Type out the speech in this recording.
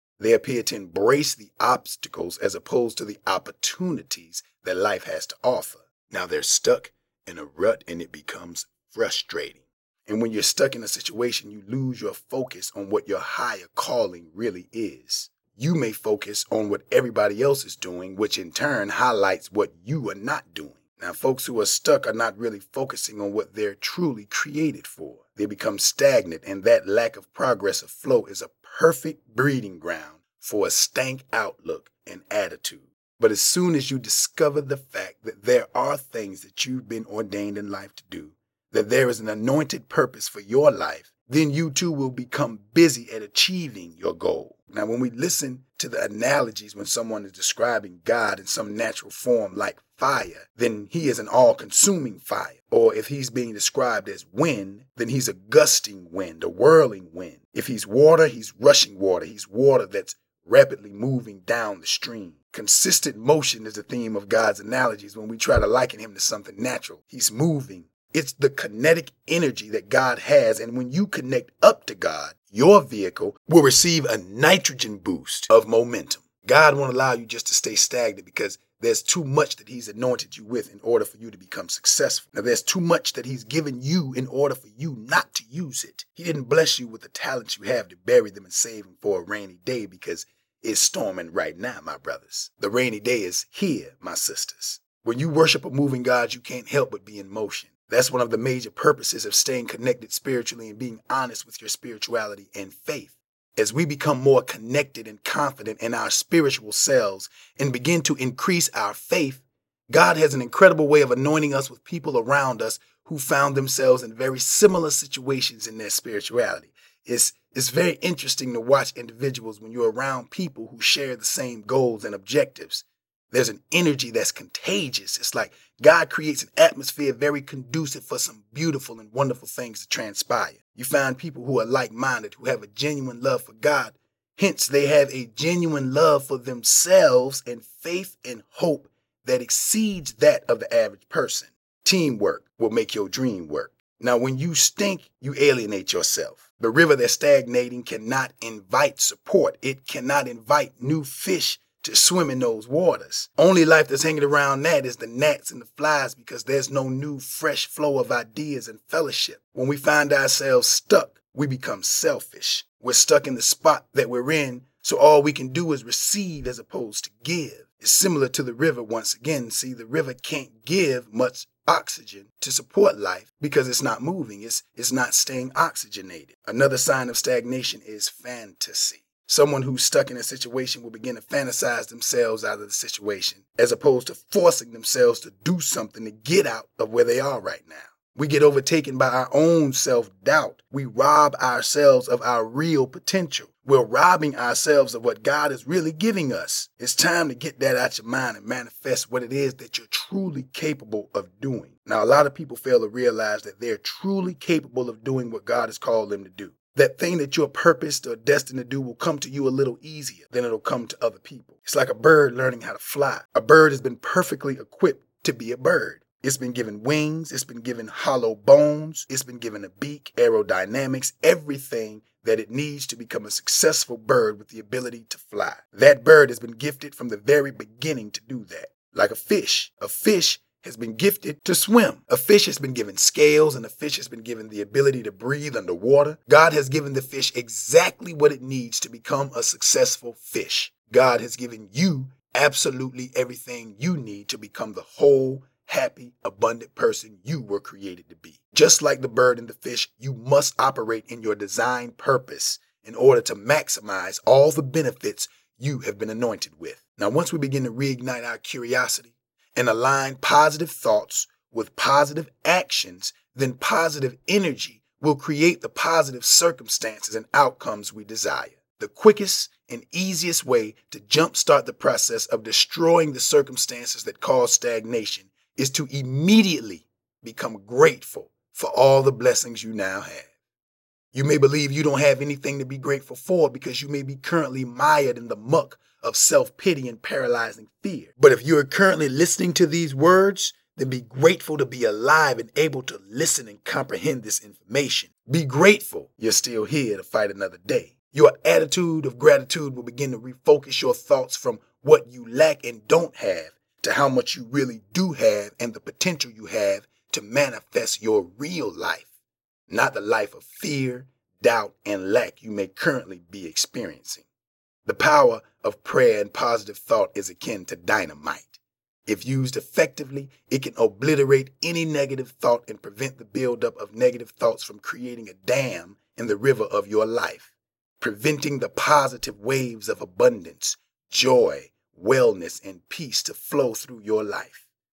They appear to embrace the obstacles as opposed to the opportunities that life has to offer. Now they're stuck in a rut and it becomes frustrating. And when you're stuck in a situation, you lose your focus on what your higher calling really is you may focus on what everybody else is doing, which in turn highlights what you are not doing. Now, folks who are stuck are not really focusing on what they're truly created for. They become stagnant, and that lack of progress or flow is a perfect breeding ground for a stank outlook and attitude. But as soon as you discover the fact that there are things that you've been ordained in life to do, that there is an anointed purpose for your life, then you too will become busy at achieving your goal. Now, when we listen to the analogies when someone is describing God in some natural form like fire, then he is an all consuming fire. Or if he's being described as wind, then he's a gusting wind, a whirling wind. If he's water, he's rushing water. He's water that's rapidly moving down the stream. Consistent motion is the theme of God's analogies when we try to liken him to something natural. He's moving. It's the kinetic energy that God has. And when you connect up to God, your vehicle will receive a nitrogen boost of momentum. God won't allow you just to stay stagnant because there's too much that He's anointed you with in order for you to become successful. Now, there's too much that He's given you in order for you not to use it. He didn't bless you with the talents you have to bury them and save them for a rainy day because it's storming right now, my brothers. The rainy day is here, my sisters. When you worship a moving God, you can't help but be in motion. That's one of the major purposes of staying connected spiritually and being honest with your spirituality and faith. As we become more connected and confident in our spiritual selves and begin to increase our faith, God has an incredible way of anointing us with people around us who found themselves in very similar situations in their spirituality. It's, it's very interesting to watch individuals when you're around people who share the same goals and objectives. There's an energy that's contagious. It's like God creates an atmosphere very conducive for some beautiful and wonderful things to transpire. You find people who are like minded, who have a genuine love for God. Hence, they have a genuine love for themselves and faith and hope that exceeds that of the average person. Teamwork will make your dream work. Now, when you stink, you alienate yourself. The river that's stagnating cannot invite support, it cannot invite new fish to swim in those waters. Only life that's hanging around that is the gnats and the flies because there's no new fresh flow of ideas and fellowship. When we find ourselves stuck, we become selfish. We're stuck in the spot that we're in, so all we can do is receive as opposed to give. It's similar to the river once again. See, the river can't give much oxygen to support life because it's not moving, it's, it's not staying oxygenated. Another sign of stagnation is fantasy. Someone who's stuck in a situation will begin to fantasize themselves out of the situation as opposed to forcing themselves to do something to get out of where they are right now. We get overtaken by our own self doubt. We rob ourselves of our real potential. We're robbing ourselves of what God is really giving us. It's time to get that out your mind and manifest what it is that you're truly capable of doing. Now, a lot of people fail to realize that they're truly capable of doing what God has called them to do. That thing that you're purposed or destined to do will come to you a little easier than it'll come to other people. It's like a bird learning how to fly. A bird has been perfectly equipped to be a bird. It's been given wings, it's been given hollow bones, it's been given a beak, aerodynamics, everything that it needs to become a successful bird with the ability to fly. That bird has been gifted from the very beginning to do that. Like a fish. A fish has been gifted to swim. A fish has been given scales and a fish has been given the ability to breathe underwater. God has given the fish exactly what it needs to become a successful fish. God has given you absolutely everything you need to become the whole, happy, abundant person you were created to be. Just like the bird and the fish, you must operate in your design purpose in order to maximize all the benefits you have been anointed with. Now, once we begin to reignite our curiosity and align positive thoughts with positive actions, then positive energy will create the positive circumstances and outcomes we desire. The quickest and easiest way to jumpstart the process of destroying the circumstances that cause stagnation is to immediately become grateful for all the blessings you now have. You may believe you don't have anything to be grateful for because you may be currently mired in the muck of self pity and paralyzing fear. But if you are currently listening to these words, then be grateful to be alive and able to listen and comprehend this information. Be grateful you're still here to fight another day. Your attitude of gratitude will begin to refocus your thoughts from what you lack and don't have to how much you really do have and the potential you have to manifest your real life, not the life of fear, doubt, and lack you may currently be experiencing. The power of prayer and positive thought is akin to dynamite. If used effectively, it can obliterate any negative thought and prevent the buildup of negative thoughts from creating a dam in the river of your life, preventing the positive waves of abundance, joy, wellness, and peace to flow through your life.